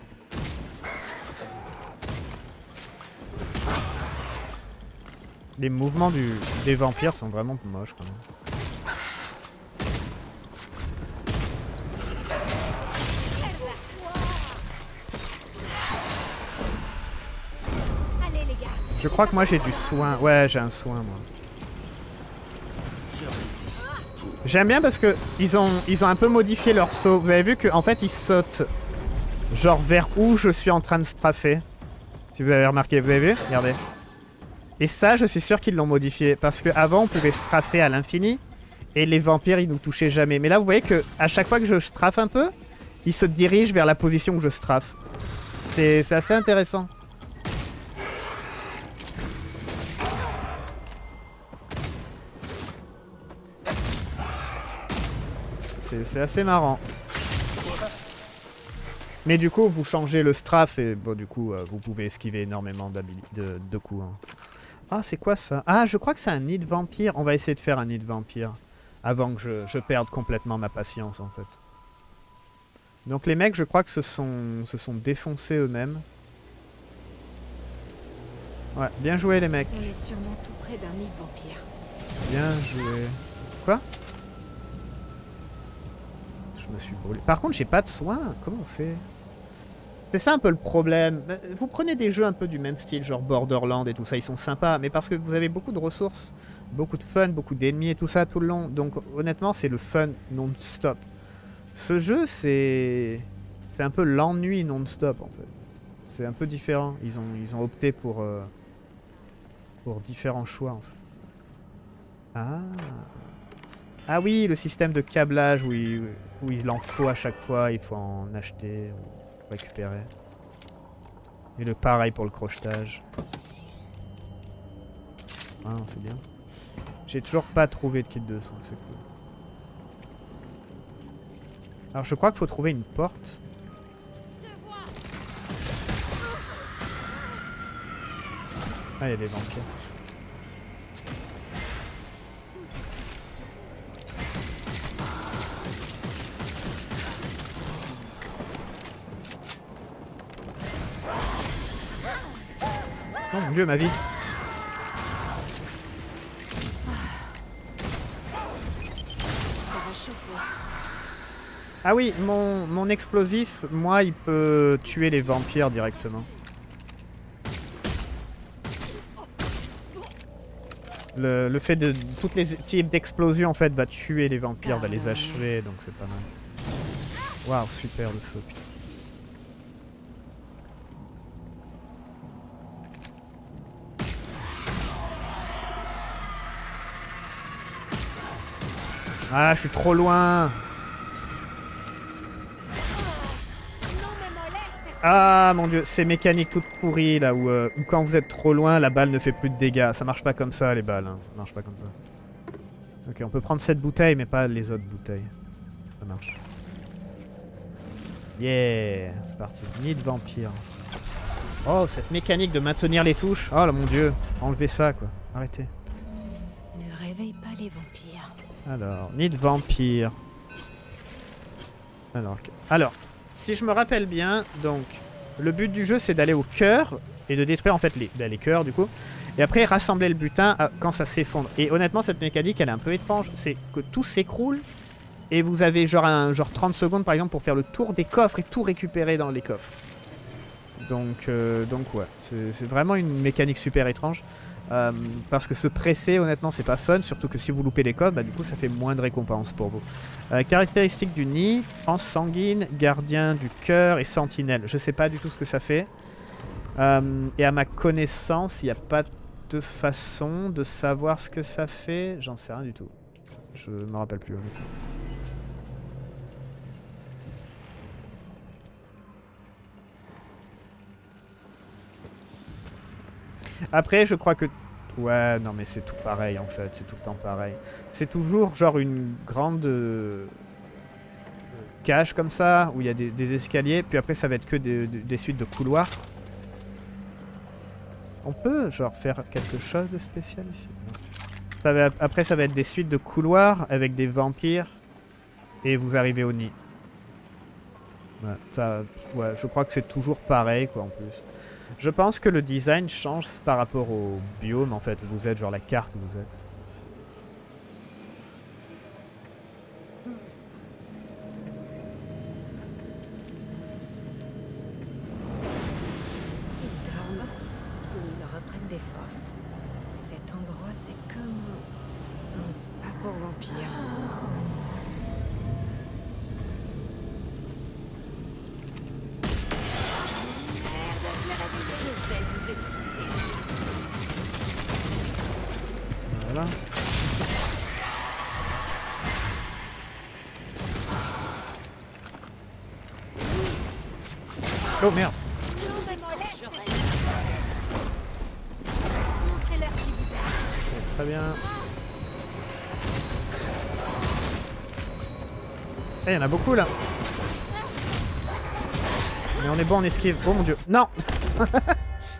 Les mouvements du, des vampires sont vraiment moches quand même. Je crois que moi j'ai du soin. Ouais, j'ai un soin moi. J'aime bien parce que ils ont, ils ont un peu modifié leur saut. Vous avez vu qu'en en fait ils sautent genre vers où je suis en train de straffer. Si vous avez remarqué, vous avez vu? Regardez. Et ça, je suis sûr qu'ils l'ont modifié. Parce qu'avant, on pouvait straffer à l'infini. Et les vampires, ils nous touchaient jamais. Mais là, vous voyez que à chaque fois que je straffe un peu, ils se dirigent vers la position où je straffe. C'est assez intéressant. C'est assez marrant. Mais du coup, vous changez le strafe et bon, du coup, euh, vous pouvez esquiver énormément de, de, coups. Hein. Ah, c'est quoi ça? Ah, je crois que c'est un nid de vampire. On va essayer de faire un nid de vampire. Avant que je, je perde complètement ma patience, en fait. Donc les mecs, je crois que se sont, se sont défoncés eux-mêmes. Ouais, bien joué les mecs. On est sûrement tout près d'un nid de vampire. Bien joué. Quoi? Par contre, j'ai pas de soins. Comment on fait? C'est ça un peu le problème. Bah, Vous prenez des jeux un peu du même style, genre Borderland et tout ça, ils sont sympas, mais parce que vous avez beaucoup de ressources, beaucoup de fun, beaucoup d'ennemis et tout ça tout le long. Donc honnêtement, c'est le fun non-stop. Ce jeu, c'est c'est un peu l'ennui non-stop en fait. C'est un peu différent. Ils ont opté pour euh, pour différents choix. Ah. Ah oui, le système de câblage où il, où il en faut à chaque fois, il faut en acheter ou récupérer. Et le pareil pour le crochetage. Ah, c'est bien. J'ai toujours pas trouvé de kit de soins, c'est cool. Alors je crois qu'il faut trouver une porte. Ah, il y a des vampires. Ma vie. Ah oui, mon, mon explosif, moi, il peut tuer les vampires directement. Le, le fait de... Toutes les types d'explosions, en fait, va tuer les vampires, va les achever, donc c'est pas mal. Waouh, super le feu, putain. Ah, je suis trop loin Ah mon dieu, ces mécaniques toutes pourries là où, euh, où quand vous êtes trop loin, la balle ne fait plus de dégâts. Ça marche pas comme ça les balles, hein. ça marche pas comme ça. Ok, on peut prendre cette bouteille mais pas les autres bouteilles. Ça marche. Yeah, c'est parti. Nid de vampire. Oh, cette mécanique de maintenir les touches. Oh là mon dieu, enlevez ça quoi. Arrêtez. Ne réveille pas les vampires. Alors, nid vampire. Alors, si je me rappelle bien, donc, le but du jeu c'est d'aller au cœur et de détruire en fait les, bah, les cœurs du coup. Et après rassembler le butin quand ça s'effondre. Et honnêtement, cette mécanique elle est un peu étrange. C'est que tout s'écroule et vous avez genre, un, genre 30 secondes par exemple pour faire le tour des coffres et tout récupérer dans les coffres. Donc, euh, donc ouais, c'est vraiment une mécanique super étrange. Euh, parce que se presser, honnêtement, c'est pas fun. Surtout que si vous loupez les codes, bah, du coup, ça fait moins de récompenses pour vous. Euh, caractéristiques du nid transe sanguine, gardien du cœur et sentinelle. Je sais pas du tout ce que ça fait. Euh, et à ma connaissance, il n'y a pas de façon de savoir ce que ça fait. J'en sais rien du tout. Je me rappelle plus. Après, je crois que... Ouais, non mais c'est tout pareil en fait, c'est tout le temps pareil. C'est toujours genre une grande euh, cage comme ça, où il y a des, escaliers, puis après ça va être que des, suites de couloirs. On peut genre faire quelque chose de spécial ici? Après ça va être des suites de couloirs avec des vampires, et vous arrivez au nid. Ça, ouais, je crois que c'est toujours pareil quoi en plus. Je pense que le design change par rapport au biome en fait. Vous êtes genre la carte vous êtes. Oh merde Très bien. Eh, il y en a beaucoup là. Mais on est bon en esquive. Oh mon dieu. Non